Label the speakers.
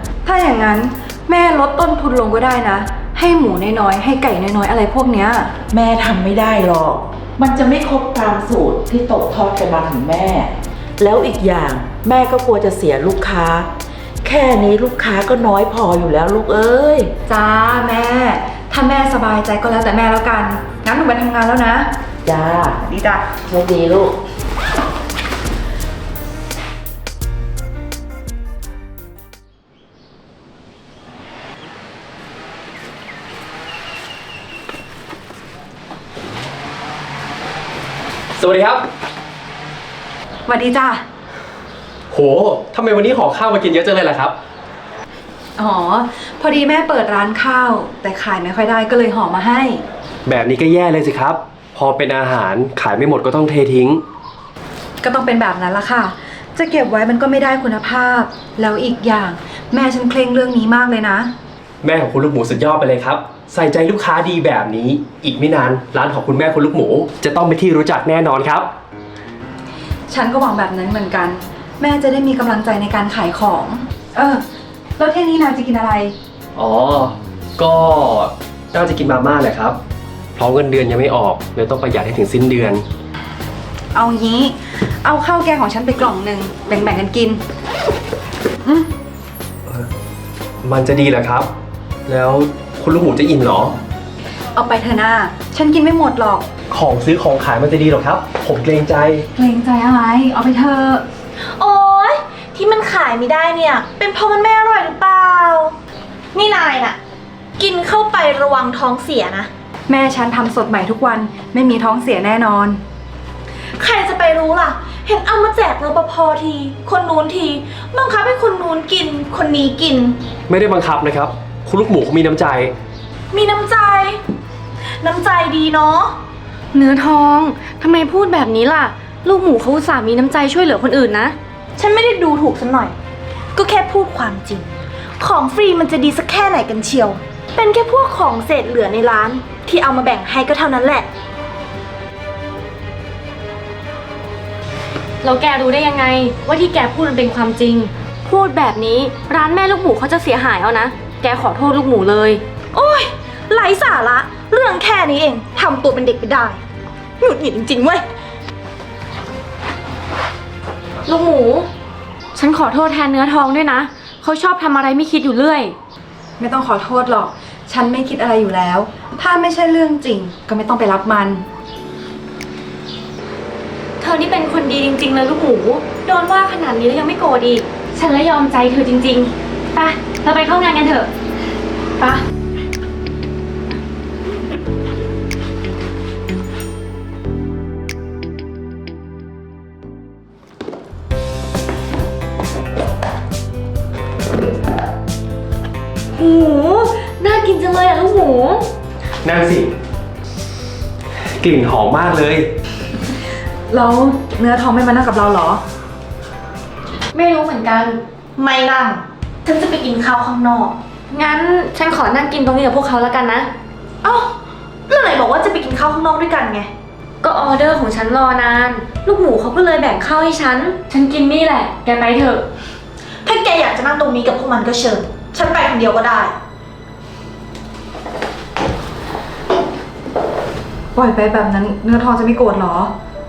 Speaker 1: ถ้าอย่างนั้นแม่ลดต้นทุนลงก็ได้นะ ให้หมูน้อยๆให้ไก่น้อยๆอะไรพวกเนี้ย
Speaker 2: แม่ทำไม่ได้หรอก มันจะไม่ครบตามสูตรที่ตกทอดกันมาถึงแม่ แล้วอีกอย่างแม่ก็กลัวจะเสียลูกค้า แค่นี้ลูกค้าก็น้อยพออยู่แล้วลูกเอ้ย
Speaker 1: จ้าแม่ ถ้าแม่สบายใจก็แล้วแต่แม่แล้วกัน งั้นหนูไปทำงานแล้วนะ
Speaker 2: จ้าดีจ้ะโชคดีลูก
Speaker 3: สวัสดีครับ
Speaker 1: สวัสดีจ้า
Speaker 3: โหทำไมวันนี้ห่อข้าวมากินเยอะจังเลยล่ะครับ
Speaker 1: อ๋อ พอดีแม่เปิดร้านข้าว แต่ขายไม่ค่อยได้ก็เลยห่อมาให้
Speaker 3: แบบนี้ก็แย่เลยสิครับ พอเป็นอาหารขายไม่หมดก็ต้องเททิ้ง
Speaker 1: ก็ต้องเป็นแบบนั้นละค่ะ จะเก็บไว้มันก็ไม่ได้คุณภาพ แล้วอีกอย่าง แม่ฉันเคร่งเรื่องนี้มากเลยนะ
Speaker 3: แม่ของคุณลูกหมูสุดยอดไปเลยครับ ใส่ใจลูกค้าดีแบบนี้ อีกไม่นานร้านของคุณแม่คุณลูกหมู จะต้องเป็นที่รู้จักแน่นอนครับ
Speaker 1: ฉันก็หวังแบบนั้นเหมือนกัน แม่จะได้มีกำลังใจในการขายของ เออ แล้วเที่ยงนี้นายจะกินอะไร
Speaker 3: อ๋อ ก็น่าจะกินมาม่าแหละครับ เพราะเงินเดือนยังไม่ออกเลยต้องประหยัดให้ถึงสิ้นเดือน
Speaker 1: เอางี้ เอาข้าวแกงของฉันไปกล่องหนึ่งแบ่งๆกันกิน
Speaker 3: มันจะดีเหรอครับ แล้ว คุณลูกหมูจะอิ่มเหรอ
Speaker 1: เอาไปเถอะนาฉันกินไม่หมดหรอก
Speaker 3: ของซื้อของขายมันจะดีเหรอครับ ผมเกรงใจ
Speaker 1: เกรงใจอะไร เอาไปเถอะ
Speaker 4: โอ๊ย ที่มันขายไม่ได้เนี่ย เป็นเพราะมันไม่อร่อยหรือเปล่า นี่นายน่ะ กินเข้าไประวังท้องเสียนะ
Speaker 1: แม่ฉันทำสดใหม่ทุกวันไม่มีท้องเสียแน่นอน
Speaker 4: ใครจะไปรู้ล่ะ เห็นเอามาแจกรปภที คนนู้นที บังคับให้คนนู้นกิน คนนี้กิน
Speaker 3: ไม่ได้บังคับนะครับ คุณลูกหมูเขามีน้ำใจ
Speaker 4: มีน้ำใจ น้ำใจดีเนาะ
Speaker 5: เนื้อทองทำไมพูดแบบนี้ล่ะ ลูกหมูเขาอุตส่าห์มีน้ำใจช่วยเหลือคนอื่นนะ
Speaker 4: ฉันไม่ได้ดูถูกสักหน่อย ก็แค่พูดความจริง ของฟรีมันจะดีสักแค่ไหนกันเชียว เป็นแค่พวกของเศษเหลือในร้าน ที่เอามาแบ่งให้ก็เท่านั้นแหละ
Speaker 5: แล้วแกรู้ได้ยังไง ว่าที่แกพูดมันเป็นความจริง พูดแบบนี้ร้านแม่ลูกหมูเขาจะเสียหายเอานะ แกขอโทษลูกหมูเลย
Speaker 4: โอ้ยไร้สาระ เรื่องแค่นี้เองทำตัวเป็นเด็กไปได้หงุดหงิดจริงๆเว้ย
Speaker 5: ลูกหมู ฉันขอโทษแทนเนื้อทองด้วยนะ เขาชอบทำอะไรไม่คิดอยู่เรื่อย
Speaker 1: ไม่ต้องขอโทษหรอก ฉันไม่คิดอะไรอยู่แล้ว ถ้าไม่ใช่เรื่องจริง ก็ไม่ต้องไปรับมัน
Speaker 5: เธอนี่เป็นคนดีจริง ๆ เลยลูกหมู โดนว่าขนาดนี้แล้วยังไม่โกรธอีก ฉันละยอมใจเธอจริงๆไป เราไปเข้างานกันเถอะไปหูน่ากินจังเลยอะลูกหมู
Speaker 3: นั่นสิ กลิ่นหอมมากเลย
Speaker 1: แล้วเนื้อทองไม่มานั่งกับเราเหรอ
Speaker 5: ไม่รู้เหมือนกัน
Speaker 4: ไม่นั่ง ฉันจะไปกินข้าวข้างนอก
Speaker 5: งั้นฉันขอนั่งกินตรงนี้กับพวกเขาแล้วกันนะ
Speaker 4: เอ้าเรื่องไหนบอกว่าจะไปกินข้าวข้างนอกด้วยกันไง
Speaker 5: ก็ออเดอร์ของฉันรอนาน ลูกหมูเขาก็เลยแบ่งข้าวให้ฉัน ฉันกินนี่แหละ แกไปเถอะ
Speaker 4: ถ้าแกอยากจะนั่งตรงนี้กับพวกมันก็เชิญ ฉันไปคนเดียวก็ได้
Speaker 1: ปล่อยไปแบบนั้นเนื้อทองจะไม่โกรธเหรอ